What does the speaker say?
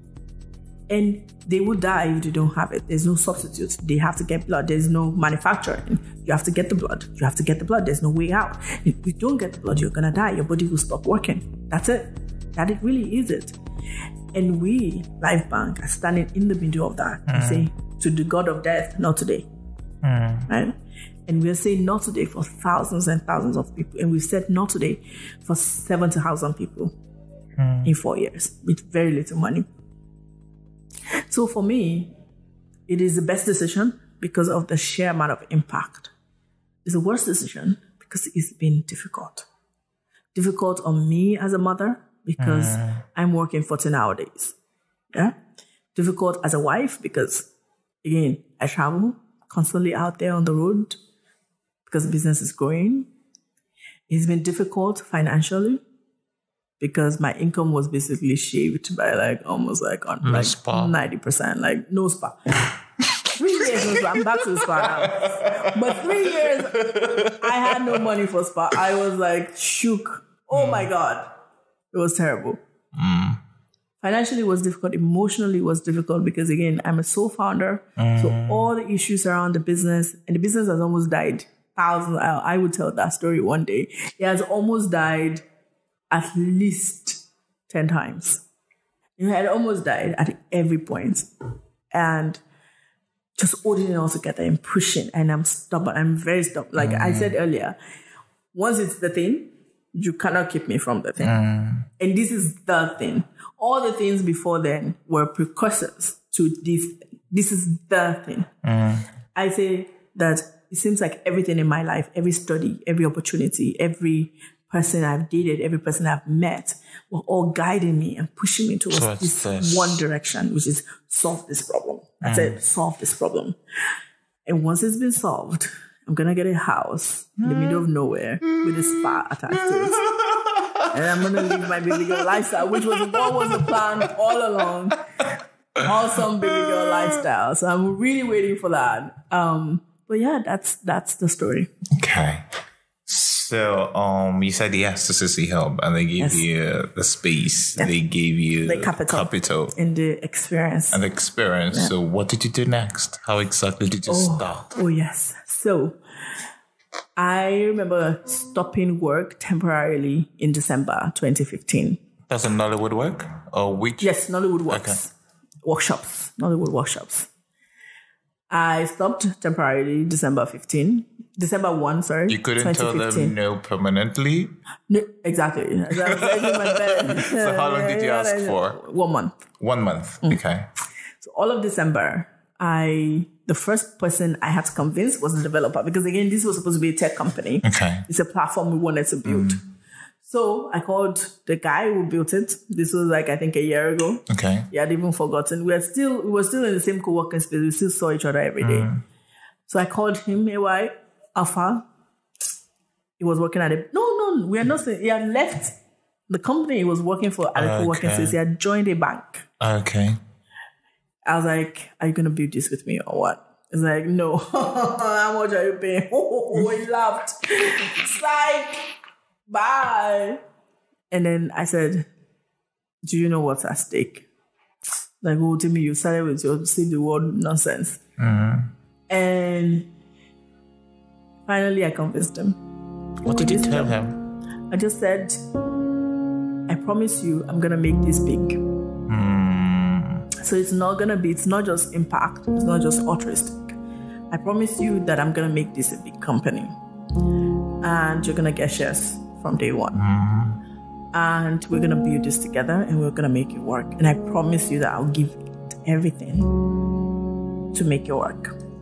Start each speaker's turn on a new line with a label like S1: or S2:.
S1: And they will die if they don't have it. There's no substitute. They have to get blood. There's no manufacturing. You have to get the blood. You have to get the blood. There's no way out. If you don't get the blood, you're gonna die. Your body will stop working. That's it. That it really is it. And we, LifeBank, are standing in the middle of that. Hmm. and say to the God of death, not today. Hmm. Right? And we're saying not today for thousands and thousands of people. And we've said not today for 70,000 people hmm. in four years with very little money. So for me, it is the best decision because of the sheer amount of impact. It's the worst decision because it's been difficult. Difficult on me as a mother because mm. I'm working 14 hour days. Yeah. Difficult as a wife because again, I travel constantly out there on the road because the business is growing. It's been difficult financially because my income was basically shaved by like almost like on like
S2: spa.
S1: ninety percent, like no spa. three years no spa. I'm back to the spa now, but three years I had no money for spa. I was like shook. Oh my mm. god, it was terrible. Mm. Financially it was difficult. Emotionally it was difficult because again I'm a sole founder, so mm. all the issues around the business and the business has almost died. Thousands. I, would tell that story one day. It has almost died at least 10 times. You had almost died at every point. And just holding it all together and pushing. And I'm stubborn. I'm very stubborn. Like I mm. said earlier, once it's the thing, you cannot keep me from the thing. Mm. And this is the thing. All the things before then were precursors to this. This is the thing. Mm. I say that it seems like everything in my life, every study, every opportunity, every person I've dated, every person I've met, were all guiding me and pushing me towards this,
S2: this.
S1: one direction, which is solve this problem. That's mm. it, solve this problem. And once it's been solved, I'm gonna get a house in the middle of nowhere with a spa attached to it. And I'm gonna live my baby girl lifestyle, which was what was the plan all along. Awesome baby girl lifestyle. So I'm really waiting for that. Um, but yeah, that's that's the story.
S2: Okay. So, um, you said yes to CCHub, and they gave
S1: Yes.
S2: you the space. They gave you
S1: The capital.
S2: capital
S1: In the experience.
S2: and experience. So, what did you do next? How exactly did you start?
S1: Oh, yes. So I remember stopping work temporarily in December 2015.
S2: That's a Nollywood work, or which?
S1: Yes, Nollywood Works. Okay. Workshops. Nollywood workshops. I stopped temporarily December 15. December 1, sorry.
S2: You couldn't tell them no permanently.
S1: No, exactly. I was begging my bed.
S2: So, how long did you ask for?
S1: One month.
S2: One month.
S1: Mm.
S2: Okay.
S1: So all of December, I the first person I had to convince was the developer because again, this was supposed to be a tech company.
S2: Okay.
S1: It's a platform we wanted to build. Mm. So I called the guy who built it. This was like I think a year ago.
S2: Okay.
S1: He had even forgotten. We were still we were still in the same co-working space. We still saw each other every day. Mm. So I called him, AY Alpha. He was working at it. no, no, we are not saying he had left the company he was working for at a co-working space. He had joined a bank.
S2: Okay.
S1: I was like, Are you gonna build this with me or what? It's like, no. How much are you paying? Oh, he laughed. Psych. Bye. And then I said, Do you know what's at stake? Like, oh, Temie, you started with your save the world nonsense. Mm-hmm. And finally, I convinced him.
S2: What did you tell
S1: him.
S2: him?
S1: I just said, I promise you, I'm gonna make this big. So it's not gonna be, it's not just impact, it's not just altruistic. I promise you that I'm gonna make this a big company. And you're gonna get shares from day one. Mm-hmm. And we're gonna build this together and we're gonna make it work. And I promise you that I'll give it everything to make it work.